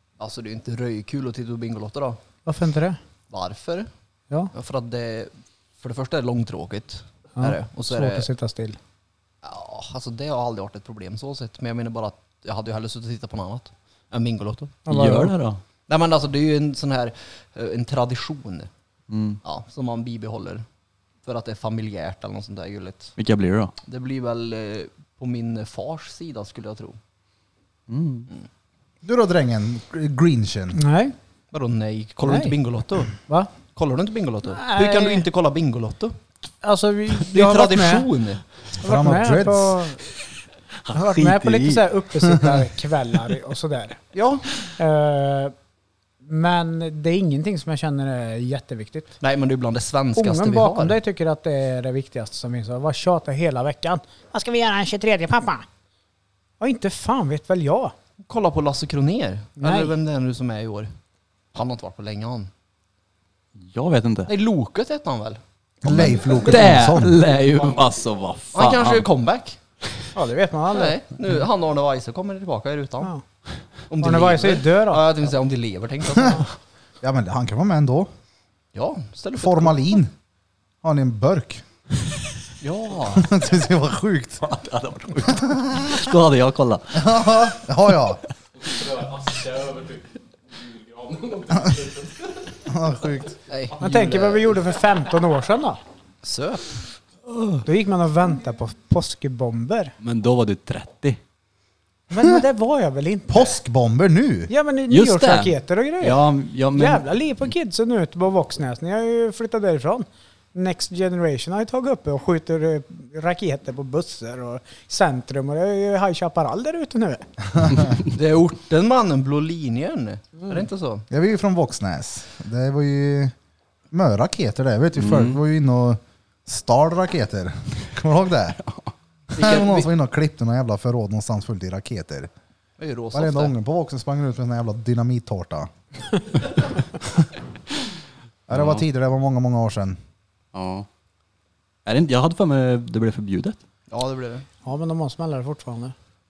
Alltså det är ju inte röjkul att titta på Bingolotto då. Varför inte det? Varför? Ja, Ja, för att det, för det första är det långtråkigt. Ja, Är det. Och så är svårt att det, sitta still. ja, alltså det har aldrig varit ett problem så sett. Men jag menar bara att jag hade ju hellre suttit och tittat på något annat än Bingolotto. Ja, vad Gör då? det då. Nej men alltså det är ju en sån här, eh, en tradition Mm. ja, som man bibehåller. För att det är familjärt eller något sånt där gulligt. Vilka blir det då? Det blir väl eh, på min fars sida skulle jag tro. Mm. Du då drängen, Grinchen. Nej, Vadå nej? Kollar Nej. du inte Bingolotto? va? Kollar du inte Bingolotto? Nej. Hur kan du inte kolla Bingolotto? Alltså, vi, Det är jag ju har varit med, tradition! jag har Framåt varit med dreads. på, jag har varit med på Skiter i. lite så här uppesittarkvällar och sådär. Ja. Eh, Men det är ingenting som jag känner är jätteviktigt. Nej men det är bland det svenskaste Ungen vi har. bakom dig tycker att det är det viktigaste som finns. Vad tjatar hela veckan? Vad ska vi göra den 23 pappa? Ja, inte fan vet väl jag. Kolla på Lasse Kronér. Nej. Eller vem det är nu som är i år. Han har inte varit på länge han. Jag vet inte. Nej, Loket hette han väl? Leif Loket Det Olsson. lär ju... Alltså vad fan. Han kanske är comeback. Mm. Ja, det vet man aldrig. Nej, nu, han och Arne Weise kommer tillbaka i rutan. Ja. Om Arne Weise är död då. Ja, jag tänkte säga om de lever tänkte jag säga. Ja men han kan vara med ändå. Ja, ställ upp ett- Formalin. Har ni en burk? Ja. det var sjukt. Ja, det hade varit sjukt. Då hade jag kollat. Ja ja. Rör aska över typ julgranen. Ja, sjukt. Nej. Man tänker vad vi gjorde för 15 år sedan då. Söp. Då gick man och väntade på påskbomber. Men då var du 30. Men det var jag väl inte? Påskbomber nu? Ja men Just det. nyårsraketer och grejer. Ja, ja men... Jävla liv på kidsen ute på Våxnäs. Ni har ju flyttat därifrån. Next Generation har ju tagit upp och skjuter eh, raketer på bussar och centrum och det är ju High Chaparral där ute nu. Det är orten mannen, blå linjen. Är det inte så? Jag var ju från Våxnäs. Det var ju mycket raketer där. Vet du, folk var ju inne och stal raketer. Kommer du ihåg det? Det var någon som var inne och klippte någon jävla förråd någonstans fullt i raketer. Det är ju råsoft Varenda det. unge på Våxnäs sprang ut med en sån här jävla dynamittårta. ja, det var tidigare, det var många, många år sedan. Ja. Är det inte, jag hade för mig det blev förbjudet. Ja, det blir det. Ja men de har smällare fortfarande.